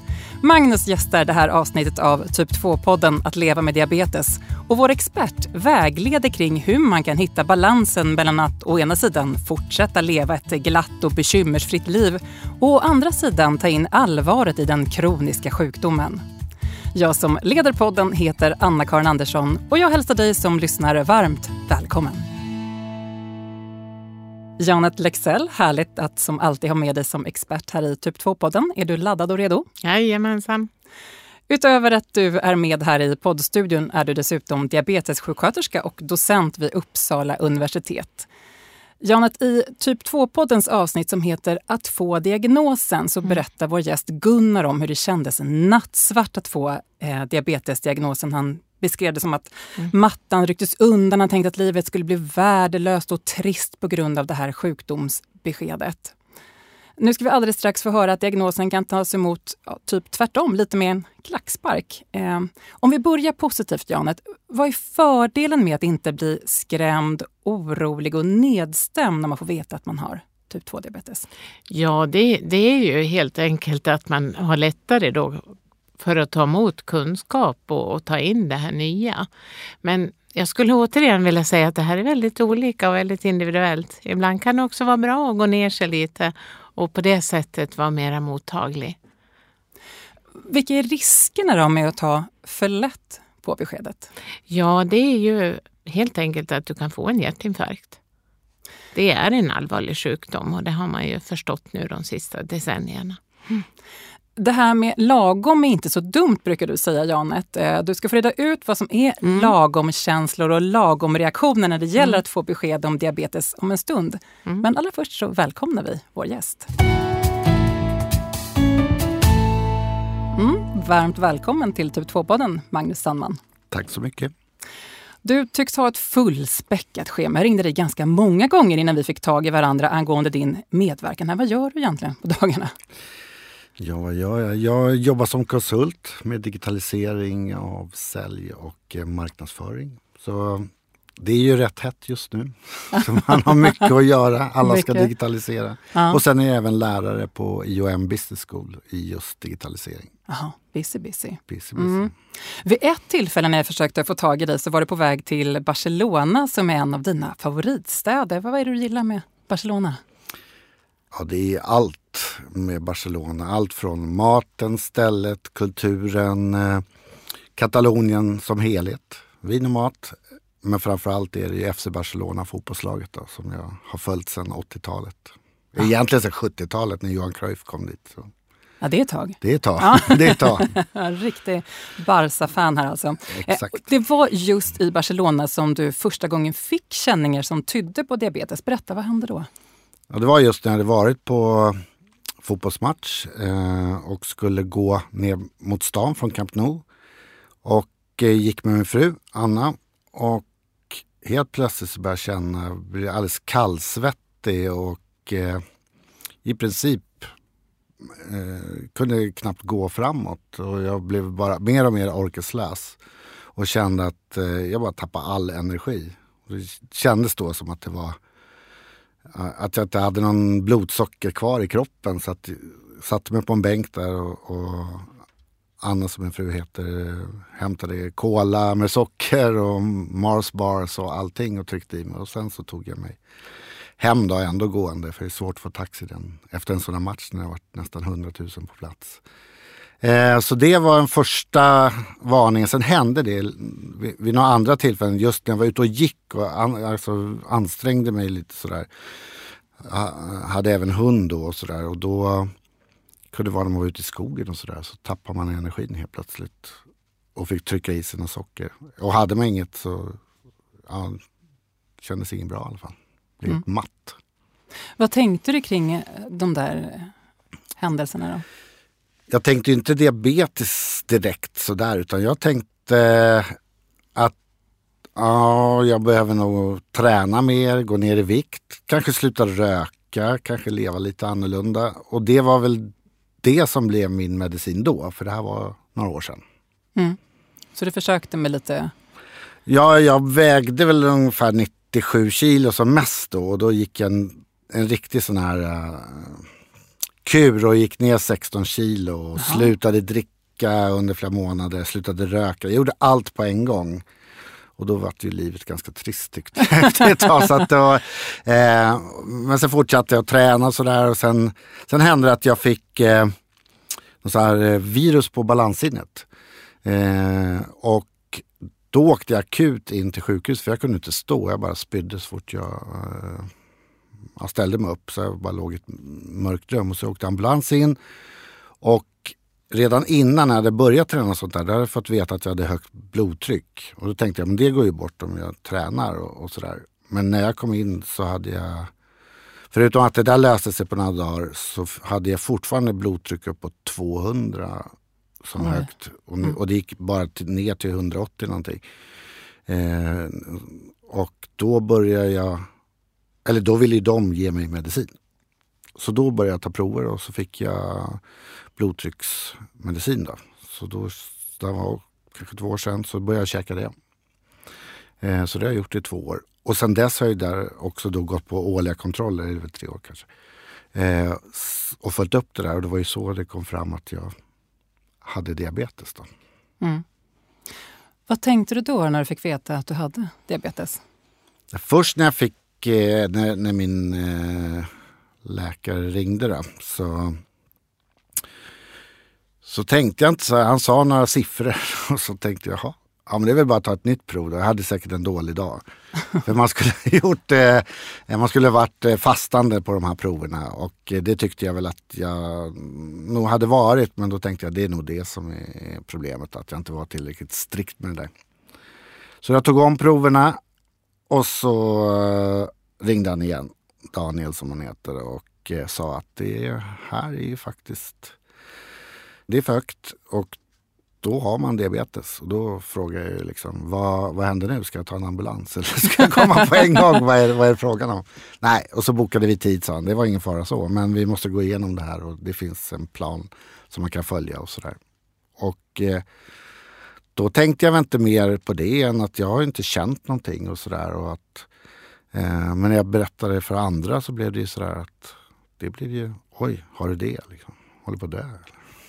Magnus gästar det här avsnittet av Typ 2-podden Att leva med diabetes. Och vår expert vägleder kring hur man kan hitta balansen mellan att å ena sidan fortsätta leva ett glatt och bekymmersfritt liv och å andra sidan ta in allvaret i den kroniska sjukdomen. Jag som leder podden heter Anna-Karin Andersson och jag hälsar dig som lyssnar varmt välkommen. Janet Lexell, härligt att som alltid ha med dig som expert här i Typ 2-podden. Är du laddad och redo? Jajamensan. Utöver att du är med här i poddstudion är du dessutom diabetessjuksköterska och docent vid Uppsala universitet. Janet, i Typ 2-poddens avsnitt som heter Att få diagnosen så mm. berättar vår gäst Gunnar om hur det kändes nattsvart att få eh, diabetesdiagnosen. Han beskrev det som att mm. mattan rycktes undan. Han tänkte att livet skulle bli värdelöst och trist på grund av det här sjukdomsbeskedet. Nu ska vi alldeles strax få höra att diagnosen kan tas emot ja, typ tvärtom, lite med en klackspark. Eh, om vi börjar positivt, Janet. Vad är fördelen med att inte bli skrämd, orolig och nedstämd när man får veta att man har typ 2-diabetes? Ja, det, det är ju helt enkelt att man har lättare då för att ta emot kunskap och, och ta in det här nya. Men jag skulle återigen vilja säga att det här är väldigt olika och väldigt individuellt. Ibland kan det också vara bra att gå ner sig lite och på det sättet vara mera mottaglig. Vilka är riskerna då med att ta för lätt på beskedet? Ja, det är ju helt enkelt att du kan få en hjärtinfarkt. Det är en allvarlig sjukdom och det har man ju förstått nu de sista decennierna. Mm. Det här med lagom är inte så dumt brukar du säga Janet. Eh, du ska få reda ut vad som är mm. lagom-känslor och lagom-reaktioner när det gäller mm. att få besked om diabetes om en stund. Mm. Men allra först så välkomnar vi vår gäst. Mm, varmt välkommen till Typ 2-podden, Magnus Sandman. Tack så mycket. Du tycks ha ett fullspäckat schema. Jag ringde dig ganska många gånger innan vi fick tag i varandra angående din medverkan. Här, vad gör du egentligen på dagarna? Ja, vad gör jag? Jag jobbar som konsult med digitalisering av sälj och eh, marknadsföring. Så det är ju rätt hett just nu. Så man har mycket att göra. Alla ska digitalisera. Ja. Och sen är jag även lärare på IOM Business School i just digitalisering. Jaha, busy busy. busy, busy. Mm. Vid ett tillfälle när jag försökte få tag i dig så var du på väg till Barcelona som är en av dina favoritstäder. Vad är det du gillar med Barcelona? Ja, det är allt med Barcelona. Allt från maten, stället, kulturen, eh, Katalonien som helhet. Vin och mat. Men framförallt är det FC Barcelona, fotbollslaget då, som jag har följt sedan 80-talet. Ja. Egentligen sedan 70-talet när Johan Cruyff kom dit. Så. Ja, det är ett tag. Det är ett tag. Ja. det är ett tag. Riktig Barca-fan här alltså. Eh, Exakt. Det var just i Barcelona som du första gången fick känningar som tydde på diabetes. Berätta, vad hände då? Ja, det var just när jag hade varit på fotbollsmatch eh, och skulle gå ner mot stan från Camp Nou. Och eh, gick med min fru Anna och helt plötsligt så började jag känna, blev alldeles kallsvettig och eh, i princip eh, kunde knappt gå framåt och jag blev bara mer och mer orkeslös och kände att eh, jag bara tappade all energi. Det kändes då som att det var att jag inte hade någon blodsocker kvar i kroppen. Så att, satte mig på en bänk där och, och Anna som min fru heter hämtade cola med socker och Mars bars och allting och tryckte i mig. Och sen så tog jag mig hem då ändå gående för det är svårt att få taxi den, efter en sån här match när det varit nästan 100 000 på plats. Eh, så det var en första varning. Sen hände det vid, vid några andra tillfällen, just när jag var ute och gick och an, alltså, ansträngde mig lite sådär. Jag hade även hund då och sådär och då kunde det vara när man var ute i skogen och sådär så tappar man energin helt plötsligt. Och fick trycka i något socker. Och hade man inget så ja, kändes inget bra i alla fall. Blev mm. matt. Vad tänkte du kring de där händelserna då? Jag tänkte inte diabetes direkt sådär utan jag tänkte ja, jag behöver nog träna mer, gå ner i vikt, kanske sluta röka, kanske leva lite annorlunda. Och det var väl det som blev min medicin då, för det här var några år sedan. Mm. Så du försökte med lite? Ja, jag vägde väl ungefär 97 kilo som mest då och då gick en, en riktig sån här uh, kur och gick ner 16 kilo och Aha. slutade dricka under flera månader, slutade röka. Jag gjorde allt på en gång. Och då var ju livet ganska trist tyckte jag efter ett tag. Så då, eh, men sen fortsatte jag att träna och sådär och sen, sen hände det att jag fick eh, så här, eh, virus på balanssinnet. Eh, och då åkte jag akut in till sjukhus för jag kunde inte stå. Jag bara spydde så fort jag, eh, jag ställde mig upp. Så jag bara låg i ett mörkt rum och så åkte ambulans in. Och redan innan jag hade börjat träna sånt där, då hade jag fått veta att jag hade högt blodtryck. Och då tänkte jag, men det går ju bort om jag tränar och, och sådär. Men när jag kom in så hade jag, förutom att det där löste sig på några dagar, så hade jag fortfarande blodtryck uppåt 200 som Oj. högt. Och, mm. och, det gick bara till, ner till 180 någonting. Eh, och då började jag, eller då ville de ge mig medicin. Så då började jag ta prover och så fick jag blodtrycksmedicin. Då. Så då, det var kanske två år sedan, så började jag käka det. Eh, så det har jag gjort i två år. Och sen dess har jag där också då gått på årliga kontroller, väl tre år kanske. Eh, och följt upp det där och det var ju så det kom fram att jag hade diabetes. Då. Mm. Vad tänkte du då när du fick veta att du hade diabetes? Först när jag fick, eh, när, när, min eh, läkare ringde då, så, så tänkte jag inte så. Han sa några siffror och så tänkte jag, jaha, Ja, men det är väl bara att ta ett nytt prov. Då. Jag hade säkert en dålig dag. För man skulle gjort eh, man skulle varit eh, fastande på de här proverna och eh, det tyckte jag väl att jag nog hade varit. Men då tänkte jag det är nog det som är problemet, att jag inte var tillräckligt strikt med det där. Så jag tog om proverna och så eh, ringde han igen, Daniel som han heter och eh, sa att det här är ju faktiskt det är för högt och då har man diabetes. Och då frågar jag liksom, vad, vad händer nu? Ska jag ta en ambulans eller ska jag komma på en gång? vad, är, vad är frågan om? Nej, och så bokade vi tid sa han. Det var ingen fara så, men vi måste gå igenom det här och det finns en plan som man kan följa och sådär. Och eh, då tänkte jag väl inte mer på det än att jag har inte känt någonting och sådär. eh, men när jag berättade för andra så blev det ju sådär att det blev ju, oj, har du det? Liksom? Håller på att dö?